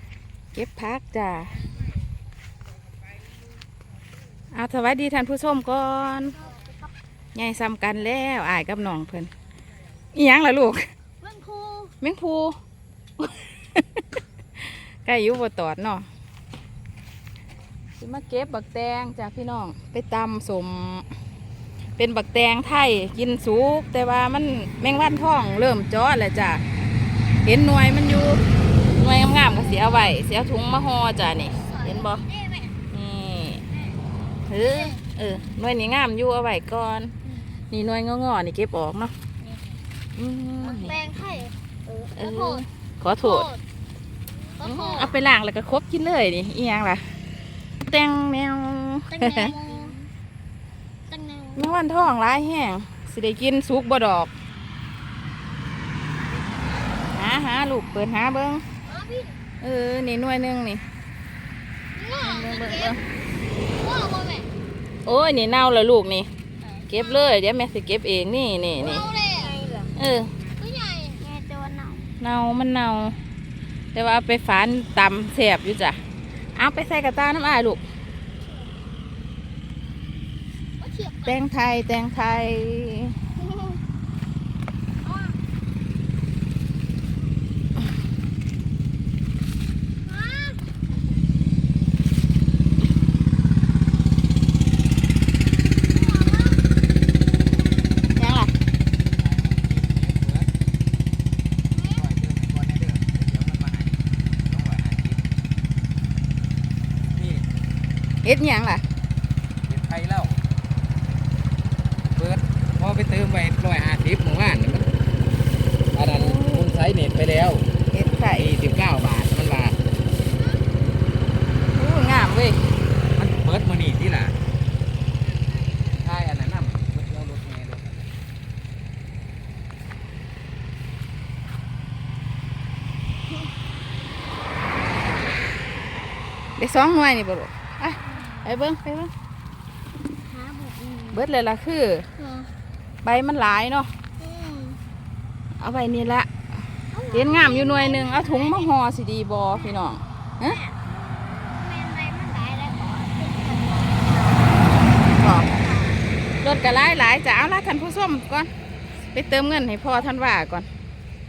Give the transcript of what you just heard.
เก็บพักจ้าเอาสวัสดีท่านผู้ชมก่อนใหญ่ซ้ำกันแล้วอายกับน้องเพิ่นอีหยังล่ะลูกเรื่องครูแมงภูใกล้อยู่บ่ตอดเนาะสิมาเก็บบักแตงจ้าพี่น้อง ไปตำสม เป็นบักแตงไทยกินสุกแต่ว่ามันแมงวันท้องเริ่มจ้อแล้วจ้ะ เห็นหน่วยมันอยู่หน่วยงามๆก็เสียไว้เสียถุงมาห่อจ้ะนี่เห็นบ่เอ๊ะแม่นี่เออเออหน่วยนี้งามอยู่เอาไว้ก่อนนี่หน่วยงอๆนี่เก็บออกเนาะอืมแปลงไข่เออเอขอโทอษขอโทษขอโทษเอาไปล้างแล้วก็ครบกินเลยนี่อีหยังล่ะแตงแมวตั้งแนวตั้งแนวแมงวันท้องร้ายแห้งสิได้กินสุกบ่ดอก หาหาลูกเปิดหาเบิ้งอ๋อพี่เออนี่หน่วยหนึงนี่ง้อเบิ้งจะเบิ้งเก็เบิ้บงง้อบ่แม่โอ้ยนี่เน่าแล้วลูกนี่ เก็บเลยเดี๋ยวแม่สิเก็บเองนี่นี่นี่เอาเลยเออผู้ใหญ่แม่ตัวหนาวเน่ามันเน่าแต่ว่าเอาไปฝานตำแสบอยู่จ้ะเอาไปใส่กระตาน้ำอายลูกก็เทียบแตงไทยแตงไทย ยังล่ะ นี่ เอ็ดหยังล่ะเห็ดไทยแล้วเปิดพอไปเติมไปร้อยห้าสิบหมู่บ้านนี่มันอันนั้นคุณใช้เน็ตไปแล้วเอ็ดไข่สี่สิบเก้าบาทมันว่าอู้งามเว้ยมันเปิดมือนี่ที่ล่ะใช่อันนั้นน่ะเปิดเอารถไงรถได้สองหน่วยนี่บ่ลูกไปไป เบิ้งไปเบิ้งหาบุกอืมเบิดเลยล่ะคือเออใบมันหลายเนาะ อืมเอาไว้นี่ละเห็นงามอยู่หน่วยหนึ่งเอาถุงมาห่อสิดีบอพี่น้องฮะแม่นไรมันได้แล้วขอบอกรถกระไล่หลายจะเอาละท่านผู้ชมก่อน ไปเติมเงินให้พ่อท่านว่าก่อน